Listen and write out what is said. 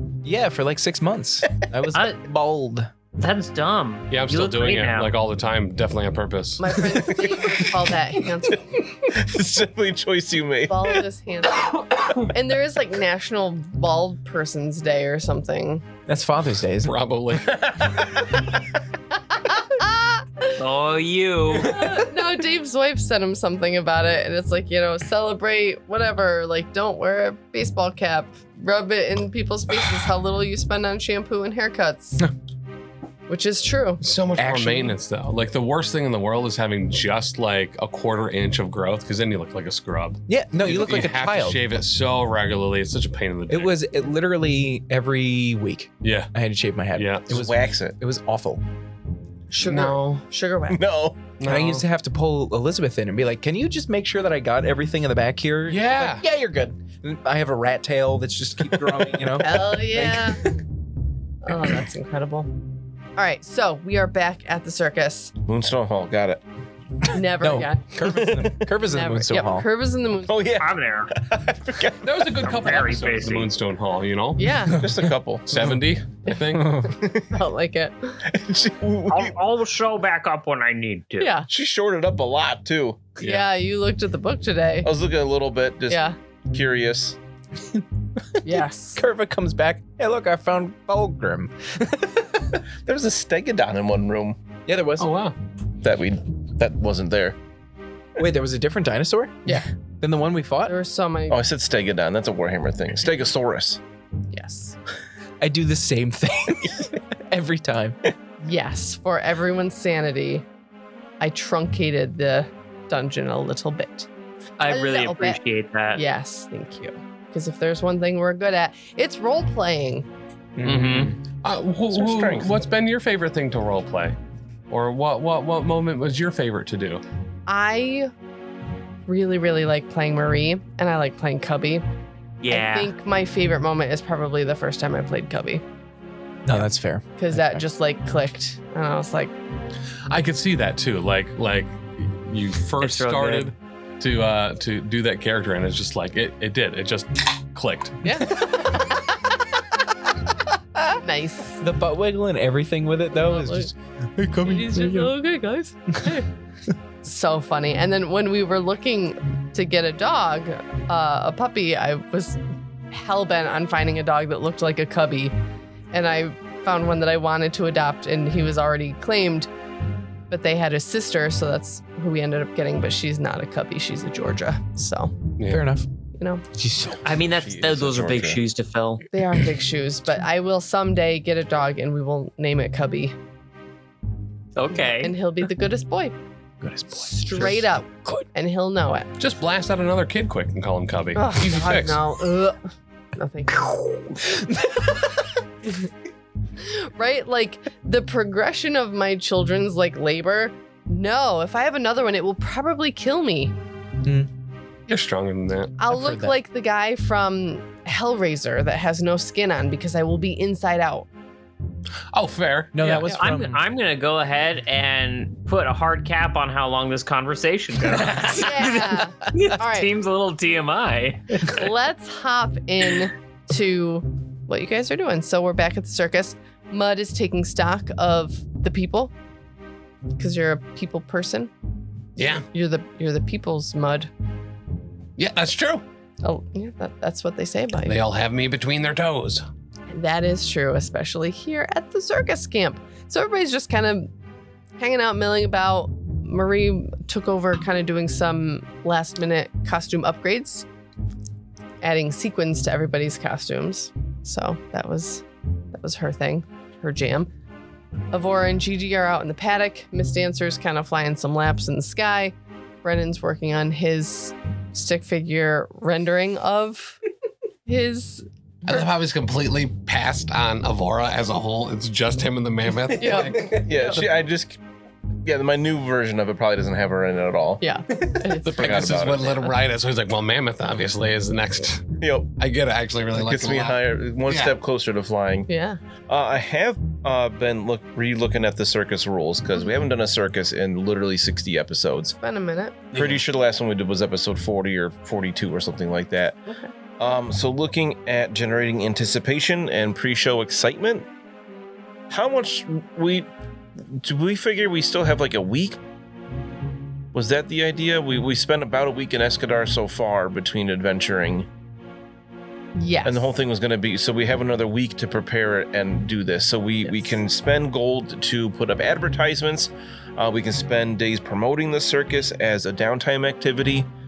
yeah, for like six months, I was I- bald. That's dumb. Yeah, I'm You still look doing great it now. like all the time, definitely on purpose. My friend Steve would call that handsome. It's definitely a choice you made. Ball is handsome. and there is like National Bald Person's Day or something. That's Father's Day, isn't it? Probably. Oh, you. no, Dave's wife sent him something about it, and it's like you know, celebrate whatever. Like, don't wear a baseball cap. Rub it in people's faces how little you spend on shampoo and haircuts, which is true. So much Action. more maintenance though. Like the worst thing in the world is having just like a quarter inch of growth because then you look like a scrub. Yeah, no, you, look like a have child. To shave it so regularly. It's such a pain in the dick. It was it literally every week. Yeah. I had to shave my head. Yeah. It was wax it. It was awful. Sugar, No. sugar wax. No. And I used to have to pull Elizabeth in and be like, "Can you just make sure that I got everything in the back here?" Yeah. Like, yeah, you're good. And I have a rat tail that's just keep growing, you know. Hell yeah. oh, that's incredible. All right, so we are back at the circus. Moonstone Hall. Got it. Never No, again. Curve is in the, curve is in the Never. Moonstone yep, Hall. Curve is in the moon. Oh yeah. I'm there. That was a good couple Very episodes of the busy. Moonstone Hall, you know? Yeah, Just a couple. 70, I think. felt like it. I'll, I'll show back up when I need to. Yeah. she shorted up a lot too. yeah, You looked at the book today. I was looking a little bit, Oh, just yeah. curious. Yes. Curva comes back. Hey, look, I found Fulgrim. There was a stegodon in one room Yeah, there was. Oh, wow. that we that wasn't there. Wait, there was a different dinosaur. Yeah. Than the one we fought. There were so many. Oh, I said stegodon. That's a Warhammer thing. Stegosaurus. Yes. I do the same thing every time. Yes. For everyone's sanity, I truncated the dungeon a little bit. I A really little bit. appreciate that. Yes. Thank you. Because if there's one thing we're good at, it's role playing. Mm-hmm. Uh, wh- It's our wh- strength. what's been your favorite thing to role play? Or what, what, what moment was your favorite to do? I really, really like playing Marie and I like playing Cubby. Yeah. I think my favorite moment is probably the first time I played Cubby No, that's fair. because Okay. that just like clicked and I was like, I could see that too. Like, like you first real started to uh, to do that character, and it's just like it, it did. It just clicked. nice. The butt wiggle and everything with it though is Butt just hey, come here, come here." okay, guys. so funny. And then when we were looking to get a dog, uh, a puppy, I was hell bent on finding a dog that looked like a cubby. And I found one that I wanted to adopt, and he was already claimed. But they had a sister, so that's who we ended up getting. But she's not a cubby; she's a Georgia. So Fair enough. you know I mean, that's Jeez, those, those are big Georgia. shoes to fill. they are big shoes. But I will someday get a dog, and we will name it Cubby, Okay. and he'll be the goodest boy, Good as boy. straight up, Good. and he'll know it. Just blast out another kid quick and call him Cubby. Oh, Easy God, fix. No. Ugh. No, thank you. right? Like the progression of my children's like labor. No, if I have another one, it will probably kill me. You're stronger than that. I'll I've heard look that. like the guy from Hellraiser that has no skin on because I will be inside out. Oh, fair. No, Yeah. that was I'm, from. I'm gonna go ahead and put a hard cap on how long this conversation goes. Yeah. This All right. Seems a little TMI. Let's hop in to what you guys are doing. So we're back at the circus. Mud is taking stock of the people because you're a people person. Yeah. You're the you're the people's mud. Yeah, that's true. Oh, yeah, that, that's what they say about you. They all have me between their toes. That is true, especially here at the circus camp. So everybody's just kind of hanging out, milling about. Marie took over, kind of doing some last minute costume upgrades, adding sequins to everybody's costumes. So that was that was her thing, her jam. Avora and Gigi are out in the paddock. Miss Dancer's kind of flying some laps in the sky. Brennan's working on his stick figure rendering of his I love how he's completely passed on Avora as a whole. It's just him and the mammoth. Yeah. yeah, she. I just. Yeah, my new version of it probably doesn't have her in it at all. Yeah. The Forgot Pegasus about it. wouldn't let him ride it, so he's like, "Well, mammoth obviously is the next." Yep. I get it. I actually really like Gets it a me lot. higher, one Yeah. step closer to flying. yeah. Uh, I have uh, been look re-looking at the circus rules because we haven't done a circus in literally 60 episodes. Been a minute. Pretty sure the last one we did was episode 40 or 42 or something like that. Okay. Um, so looking at generating anticipation and pre-show excitement, how much we do we figure we still have like a week? Was that the idea? We we spent about a week in Escadar so far between adventuring Yes. and the whole thing was going to be so we have another week to prepare and do this so we we Yes. can spend gold to put up advertisements uh, we can spend days promoting the circus as a downtime activity